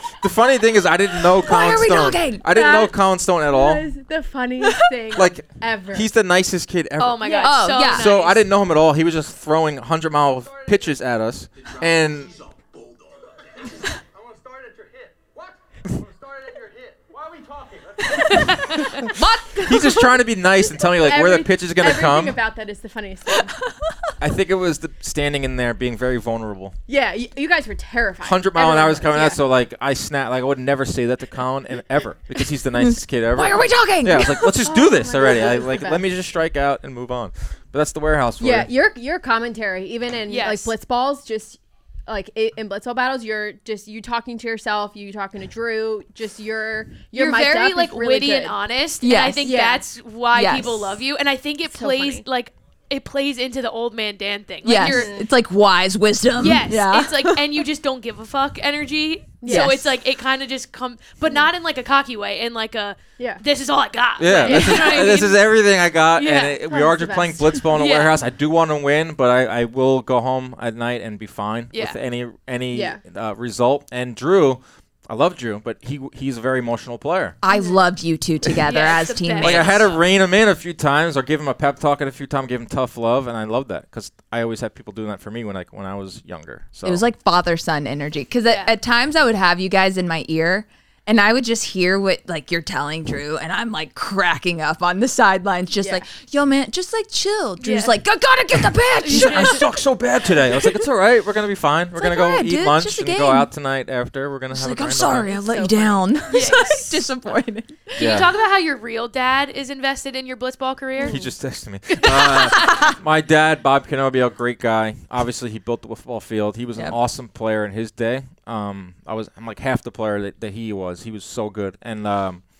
the funny thing is, I didn't know Colin are we Stone. talking? I didn't know That- Colin Stone at all. That is the funniest thing like ever. He's the nicest kid ever. Oh my Yeah. god. Oh, so yeah. nice. So I didn't know him at all. He was just throwing 100 mile pitches at us, and I want to start at your hip. What? You want to start at your hip? Why are we talking? Let's go. he's just trying to be nice and tell me like where the Every- pitch is gonna everything come. about that is the funniest thing. I think it was the standing in there being very vulnerable. yeah, you, you guys were terrified. 100 mile an Everyone hour is coming yeah. out, so like I snap. Like I would never say that to Colin and ever because he's the nicest kid ever. Why are we talking? Yeah, I was like, let's just do this my already. God, I, this is like, the let me just strike out and move on. But that's the warehouse. for Yeah, you. your your commentary, even in Yes. like blitz balls, just like i in blitz ball battles, you're just you talking to yourself, you talking to Drew, just your your you're mic'd up very is like really witty and good. honest. And I Yes. think Yeah. that's why Yes. people love you. And I think it So plays funny. like it plays into the old man Dan thing. Like Yes. you're It's like wise wisdom. Yes. Yeah. It's like and you just don't give a fuck energy. Yes. So it's like it kind of just come but not in like a cocky way, in like a Yeah. this is all I got. Yeah, Like, this, you know what I is, this mean? is everything I got, Yeah. and it, we That's are the just playing best. blitzball in a Yeah. warehouse. I do want to win, but I, I will go home at night and be fine Yeah. with any any Yeah. uh, result. And Drew, I love Drew, but he he's a very emotional player. I loved you two together Yeah, as it's the teammates. best. Like I had to rein him in a few times, or give him a pep talk at a few times, give him tough love, and I love that because I always had people doing that for me when I when I was younger. So It was like father son energy because Yeah. at, at times I would have you guys in my ear And I would just hear what like you're telling Drew, and I'm like cracking up on the sidelines, just Yeah. like, yo, man, just like chill. Drew's Yeah. like, I gotta get the bitch. I suck so bad today. I was like, it's all right. We're gonna be fine. We're gonna like, go all right, eat dude, it's lunch just a and go game. out tonight. After we're gonna She's have like, a I'm grand sorry, I old- let you down. It's Yikes. like disappointed. Can Yeah. you talk about how your real dad is invested in your blitzball career? He just texted me. Uh, my dad, Bob Canobio, great guy. Obviously, he built the football field. He was Yep. an awesome player in his day. Um, I was, I'm like half the player that, that he was. He was so good, and um,